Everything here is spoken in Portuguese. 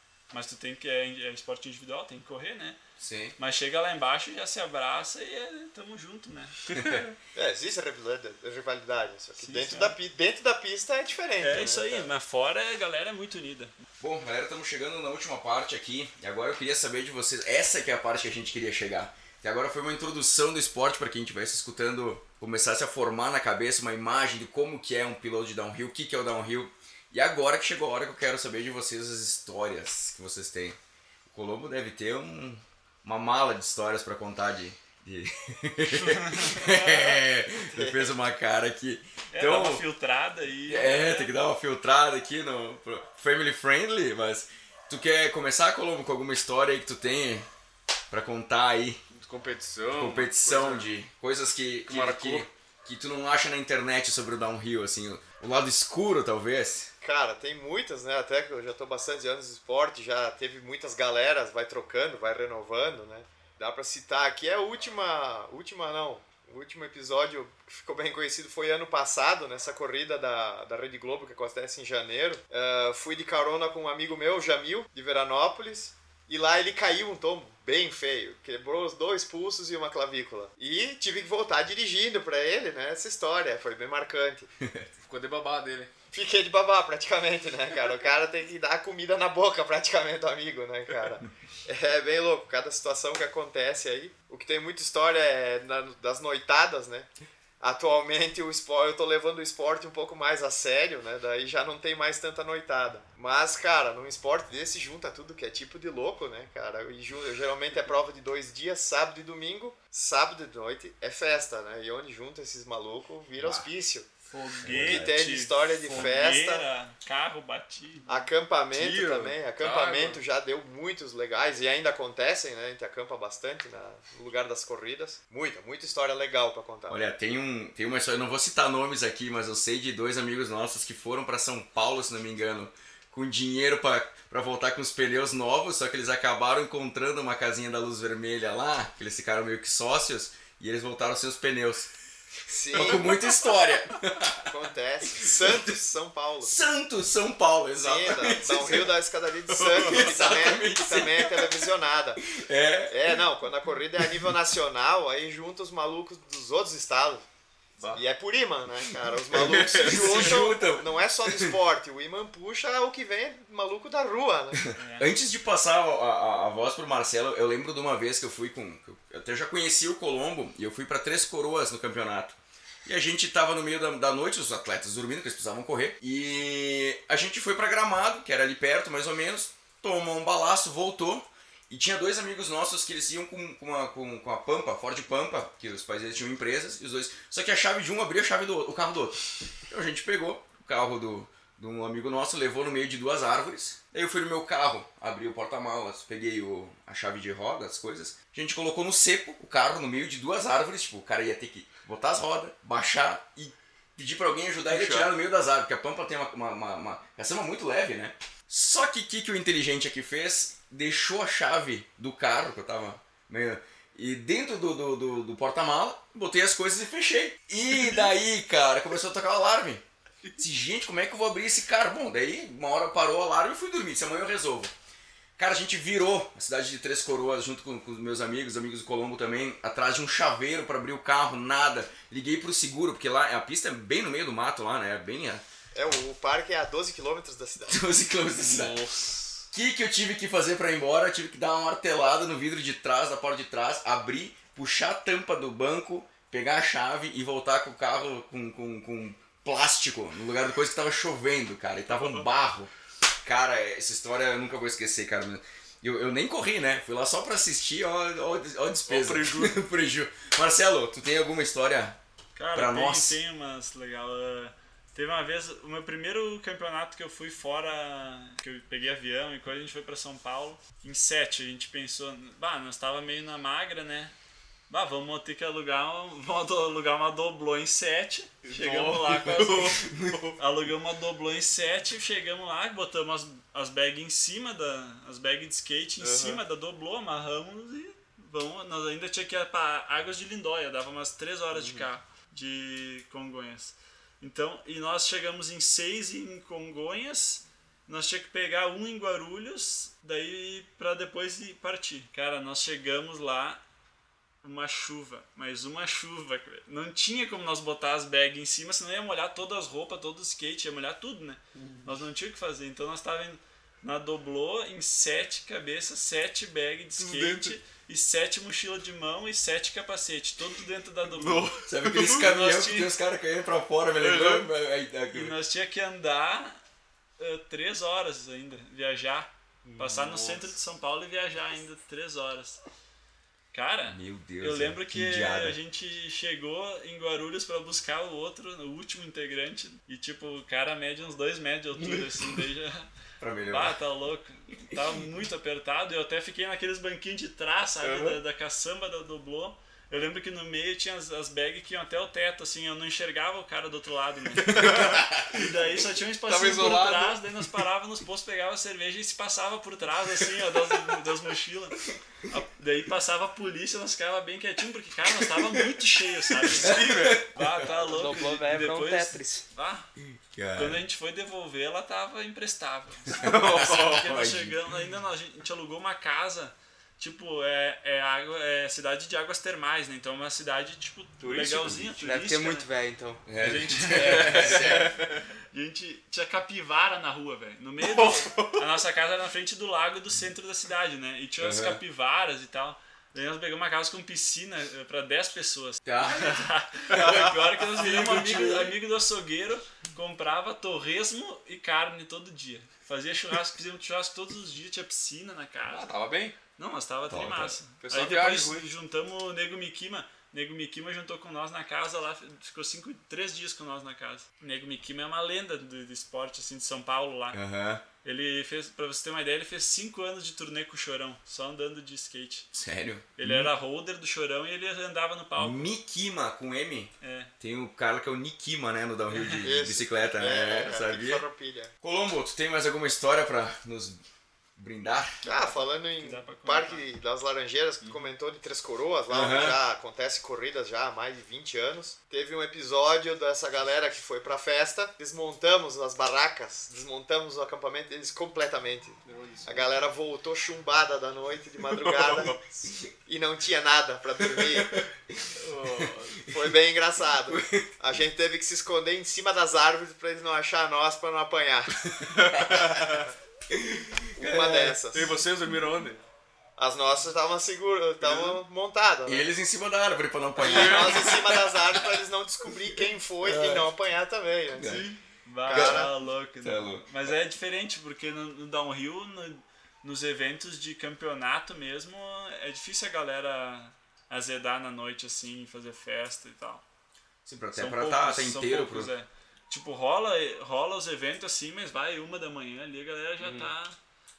Mas tu tem que é, é esporte individual, tem que correr, né? Sim. Mas chega lá embaixo, já se abraça e é, tamo junto, né? É, existe a rivalidade, só que Sim, dentro, da, dentro da pista é diferente. É né, isso aí, cara? mas fora a galera é muito unida. Bom, galera, estamos chegando na última parte aqui e agora eu queria saber de vocês, essa que é a parte que a gente queria chegar. Que agora foi uma introdução do esporte para quem estivesse escutando, começasse a formar na cabeça uma imagem de como que é um piloto de downhill, o que que é o downhill. E agora que chegou a hora que eu quero saber de vocês as histórias que vocês têm. O Colombo deve ter um, uma mala de histórias para contar de... de... é, você fez uma cara aqui. É, dá uma filtrada aí. É, tem que dar uma filtrada aqui no family friendly, mas tu quer começar, Colombo, com alguma história aí que tu tem pra contar aí? De competição. Competição coisa- de coisas que, que, marcou. que, que tu não acha na internet sobre o downhill, assim, o, lado escuro, talvez. Cara, tem muitas, né? Até que eu já tô bastante anos no esporte, já teve muitas galeras, vai trocando, vai renovando, né? Dá pra citar aqui, é a última, última não, o último episódio que ficou bem conhecido foi ano passado, nessa corrida da, da Rede Globo que acontece em janeiro. Ah, fui de carona com um amigo meu, Jamil, de Veranópolis, e lá ele caiu um tombo bem feio, quebrou os dois pulsos e uma clavícula. E tive que voltar dirigindo pra ele, né? Essa história, foi bem marcante. Ficou de babá dele. fiquei de babá praticamente, né, cara? O cara tem que dar comida na boca praticamente amigo, né, cara? É bem louco, cada situação que acontece aí. O que tem muita história é das noitadas, né? Atualmente o esporte, eu tô levando o esporte um pouco mais a sério, né? Daí já não tem mais tanta noitada. Mas, cara, num esporte desse junta tudo que é tipo de louco, né, cara? E geralmente é prova de dois dias, sábado e domingo. Sábado de noite é festa, né? E onde junta esses malucos vira hospício. Foguete, que tem de história de festa. fogueira, carro batido. Acampamento Tiro, também. Acampamento já deu muitos legais e ainda acontecem, né? A gente acampa bastante na- no lugar das corridas. Muita, muita história legal pra contar. Olha, tem, um, tem uma história, eu não vou citar nomes aqui, mas eu sei de dois amigos nossos que foram pra São Paulo, se não me engano, com dinheiro pra pra voltar com os pneus novos, só que eles acabaram encontrando uma casinha da luz vermelha lá, que eles ficaram meio que sócios, e eles voltaram sem os pneus. Sim, Mas com muita história. acontece. Santos, São Paulo. Santos, São Paulo, Sim, exatamente. da, da um Rio da Escadaria de Santos, que também, Exatamente, que também é televisionada. É, É, não, quando a corrida é a nível nacional, aí junta os malucos dos outros estados. Bah. E é por imã, né, cara? Os malucos se Se juntam. juntam. Não é só do esporte, o imã puxa o que vem é maluco da rua, né? Antes de passar a, a, a voz pro Marcelo, eu lembro de uma vez que eu fui com. Eu até já conhecia o Colombo e eu fui pra Três Coroas no campeonato. E a gente tava no meio da, da noite, os atletas dormindo, que eles precisavam correr. E a gente foi pra Gramado, que era ali perto mais ou menos, tomou um balaço, voltou. E tinha dois amigos nossos que eles iam com, com, a, com, com a Pampa, Ford Pampa, que os pais deles tinham empresas, e os dois. Só que a chave de um abria a chave do o carro do outro. Então a gente pegou o carro do, de um amigo nosso, levou no meio de duas árvores. Daí eu fui no meu carro, abri o porta-malas, peguei o, a chave de roda, as coisas. A gente colocou no seco o carro no meio de duas árvores. Tipo, o cara ia ter que botar as rodas, baixar e pedir pra alguém ajudar ele a tirar no meio das árvores. Porque a Pampa tem uma, uma, uma, uma caçamba muito leve, né? Só que o que, que o inteligente aqui fez? Deixou a chave do carro, que eu tava meio... E dentro do, do, do, do porta-mala, botei as coisas e fechei. E daí, cara, começou a tocar o alarme. Disse, gente, como é que eu vou abrir esse carro? Bom, daí uma hora parou o alarme e fui dormir. Se amanhã eu resolvo. Cara, a gente virou a cidade de Três Coroas junto com, com os meus amigos, amigos do Colombo também, atrás de um chaveiro para abrir o carro, nada. Liguei pro seguro, porque lá a pista é bem no meio do mato lá, né? É bem a É, o, o parque é a 12 km da cidade. 12 km da cidade. O que, que eu tive que fazer para ir embora? Eu tive que dar uma martelada no vidro de trás, da porta de trás, abrir, puxar a tampa do banco, pegar a chave e voltar com o carro com, com, com plástico no lugar da coisa que tava chovendo, cara, e tava um barro. Cara, essa história eu nunca vou esquecer, cara. Eu, eu nem corri, né? Fui lá só pra assistir, ó, ó, ó a despesa. Ó o preju. Preju. Marcelo, tu tem alguma história? Cara, Pra tem, nós. tem umas legal. eh, Teve uma vez, o meu primeiro campeonato que eu fui fora, que eu peguei avião e coisa, a gente foi pra São Paulo. Em sete, a gente pensou, bah, nós tava meio na magra, né? Bah, vamos ter que alugar, um- vamos alugar uma doblô em sete. Chegamos lá com as, alugamos uma doblô em sete, chegamos lá, botamos as, as bags em cima da. As bags de skate em cima da doblô, amarramos e vamos. Nós ainda tinha que ir para Águas de Lindóia, dava umas três horas de carro de Congonhas. Então, e nós chegamos em seis em Congonhas, nós tinha que pegar um em Guarulhos, daí para depois ir partir. Cara, nós chegamos lá uma chuva, mas uma chuva. Não tinha como nós botar as bags em cima, senão ia molhar todas as roupas, todo o skate, ia molhar tudo, né? Nós não tínhamos o que fazer. Então nós estávamos na doblô em sete cabeças, sete bags de skate e sete mochila de mão e sete capacete, tudo dentro da doblô. Sabe aqueles caminhão Nós que tinha- os caras caindo pra fora, me lembrou? E nós tinha que andar eh, três horas ainda, viajar. Passar no centro de São Paulo e viajar ainda três horas. Cara, Meu Deus. eu é, lembro que indiada. a gente chegou em Guarulhos pra buscar o outro, o último integrante, e tipo, o cara mede uns dois metros de altura, assim, daí já. Pra melhorar. Ah, tá louco. Tava muito apertado. Eu até fiquei naqueles banquinhos de trás, sabe? Da, da caçamba da doblô. Eu lembro que no meio tinha as, as bags que iam até o teto, assim, eu não enxergava o cara do outro lado, né? e daí só tinha um espacinho por isolado. trás, daí nós parávamos nos postos, pegava cerveja e se passava por trás, assim, ó, das, das mochilas. A- Daí passava a polícia, nós ficava bem quietinho, porque, cara, nós tava muito cheio, sabe? Sim, velho. Ah, tá louco. Doblô E velho pra um depois- Tetris. Ah, Cara. quando a gente foi devolver, ela tava imprestável. Porque nós chegamos, ainda nós- a gente alugou uma casa Tipo, é, é, água, é cidade de águas termais, né? Então é uma cidade, tipo, Turística, legalzinha, turística. Deve ter muito né? velho, então. É. A gente, a gente tinha capivara na rua, velho. No meio do, A nossa casa era na frente do lago do centro da cidade, né? E tinha as Uhum. capivaras e tal. Daí nós pegamos uma casa com piscina eh, pra 10 pessoas. Tá? O pior é que nós viramos amigo, amigo do açougueiro, comprava torresmo e carne todo dia. Fazia churrasco, fizemos churrasco todos os dias, tinha piscina na Ah, casa. tava bem. Não, nós tava Top, trimassa. Pessoal Aí depois juntamos o Nego Mikima. Nego Mikima juntou com nós na casa lá, ficou cinco, três dias com nós na casa. Nego Mikima é uma lenda do, do esporte, assim, de São Paulo lá. Aham. Ele fez, pra você ter uma ideia, ele fez cinco anos de turnê com o Chorão, só andando de skate. Sério? Ele era holder do Chorão e ele andava no palco. Mikima com M? É. Tem o cara que é o Nikima, né? No downhill de, de bicicleta, né? É, sabia? Farroupilha. Colombo, tu tem mais alguma história pra nos brindar? Ah, falando em. Parque das Laranjeiras, que tu comentou de Três Coroas, lá Aham. onde já acontece corridas já há mais de 20 anos. Teve um episódio dessa galera que foi pra festa, desmontamos as barracas, desmontamos o acampamento deles completamente. A galera voltou chumbada da noite, de madrugada, e não tinha nada pra dormir. Foi bem engraçado. A gente teve que se esconder em cima das árvores pra eles não achar nós, pra não apanhar. Uma dessas. E vocês dormiram onde? As nossas estavam seguras, estavam montadas. E Né? eles em cima da árvore pra não E apanhar. nós em cima das árvores pra eles não descobrir quem foi e não apanhar também. Né? Sim. Bah, Cara, tá louco, tá louco. Mas é diferente, porque no, no downhill, no- nos eventos de campeonato mesmo, é difícil a galera azedar na noite assim, fazer festa e tal. Sim, pra até pra poucos, tá, tá são inteiro poucos, pro... é. Tipo, rola, rola os eventos assim, mas vai uma da manhã ali, a galera já Uhum. tá.